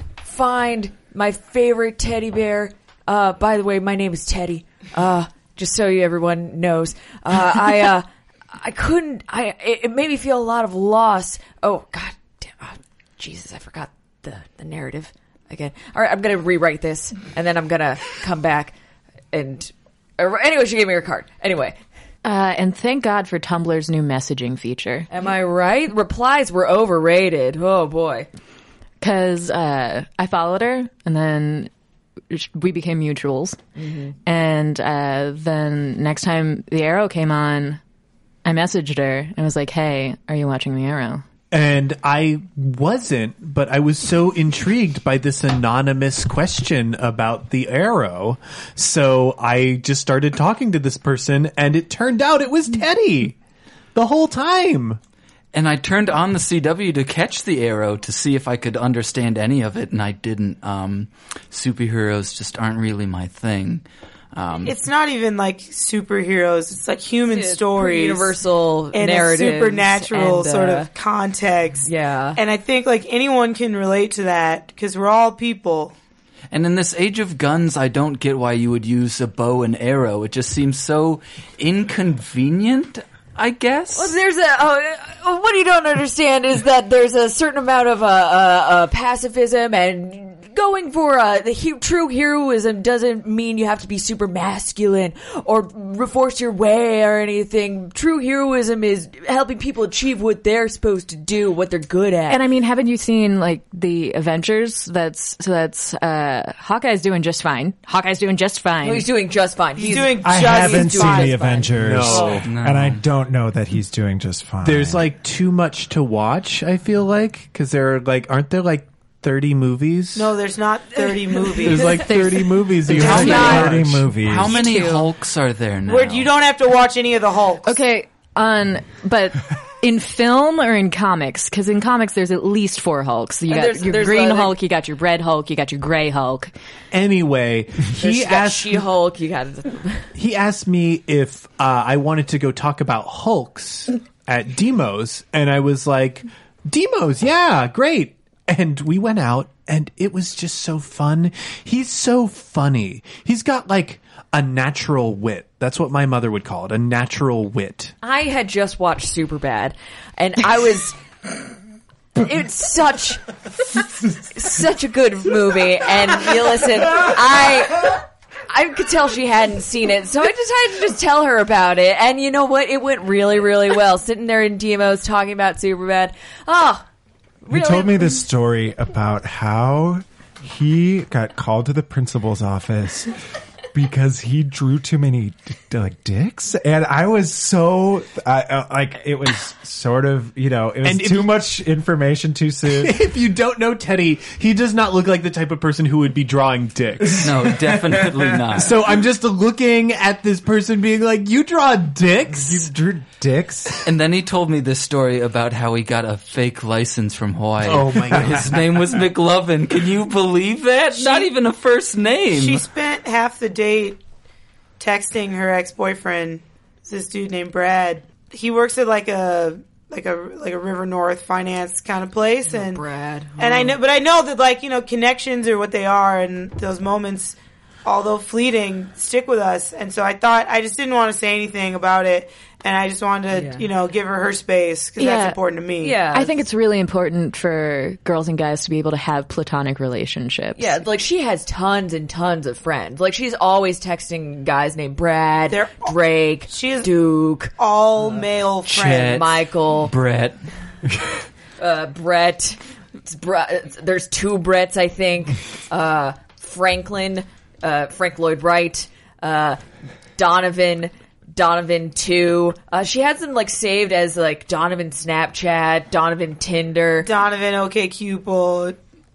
find my favorite teddy bear. Uh, by the way, my name is Teddy. Uh, just so you everyone knows, uh, I uh, I couldn't. I it, it made me feel a lot of loss. Oh God, damn, oh, Jesus, I forgot the the narrative again. All right, I'm gonna rewrite this, and then I'm gonna come back and. or- Anyway, she gave me her card. Anyway, Uh, and thank God for Tumblr's new messaging feature. Am I right? Replies were overrated. Oh boy. because uh, I followed her, and then sh- we became mutuals. Mm-hmm. And uh, then next time the Arrow came on, I messaged her and was like, "Hey, are you watching the Arrow?" And I wasn't, but I was so intrigued by this anonymous question about the arrow. So I just started talking to this person and it turned out it was Teddy the whole time. And I turned on the CW to catch the arrow to see if I could understand any of it, and I didn't. Um, superheroes just aren't really my thing. It's not even like superheroes. It's like human stories, Universal and a narratives supernatural and, uh, sort of context. yeah. and I think like anyone can relate to that because we're all people. And in this age of guns, I don't get why you would use a bow and arrow. It just seems so inconvenient, I guess. There's a oh, uh, what you don't understand is that there's a certain amount of uh, uh, uh, pacifism and going for uh, the he- true heroism doesn't mean you have to be super masculine or r- force your way or anything. True heroism is helping people achieve what they're supposed to do, what they're good at. And I mean, haven't you seen like the Avengers? That's so that's uh, Hawkeye's doing just fine. Hawkeye's doing just fine. he's doing just fine. He's, He's doing I just haven't as seen fine. the Avengers, No. and I don't know that he's doing just fine. There's like too much to watch, I feel like, cause there are like, aren't there like 30 movies? No, there's not 30 movies. There's like 30 movies you There's have to not- watch. 30 movies. How many too. Hulks are there now? Where you don't have to watch any of the Hulk. Okay, on but in film or in comics? Because in comics, there's at least four Hulks. You got there's- your there's green the- Hulk, you got your red Hulk, you got your gray Hulk. Anyway, he asked She Hulk. You got he asked me if uh, I wanted to go talk about Hulks at Demos, and I was like, Demos, yeah, great. And we went out and it was just so fun. He's so funny. He's got like a natural wit. That's what my mother would call it, a natural wit. I had just watched Superbad, and I was. It's such, such a good movie, and you listen, I, I could tell she hadn't seen it, so I decided to just tell her about it, and you know what? It went really, really well. Sitting there in demos talking about Superbad, oh, You told me this story about how he got called to the principal's office because he drew too many d- d- like dicks, and I was so I- uh, like it was sort of you know it was And if too you- much information too soon. If you don't know Teddy, he does not look like the type of person who would be drawing dicks. No, definitely not. So I'm just looking at this person being like, "You draw dicks." you drew dicks. And then he told me this story about how he got a fake license from Hawaii. Oh my God. His name was McLovin. Can you believe that? Not even a first name. Mm-hmm. She spent half the date texting her ex boyfriend. This dude named Brad. He works at like a like a like a River North finance kind of place, and Brad. Mm-hmm. And I know, but I know that like you know connections are what they are, and those moments, although fleeting, stick with us. And so I thought I just didn't want to say anything about it, and I just wanted to Yeah. you know give her her space because Yeah. that's important to me. yeah, I think it's really important for girls and guys to be able to have platonic relationships. Yeah, like she has tons and tons of friends. Like she's always texting guys named Brad, They're- Drake, She is- Duke, all male friends. Chet. Michael, Brett. uh, Brett. It's Bre- it's- there's two Bretts, I think. Uh, Franklin, uh, Frank Lloyd Wright, uh, Donovan. Donovan two. Uh, she has them like saved as like Donovan Snapchat, Donovan Tinder. Donovan, okay, Cupid.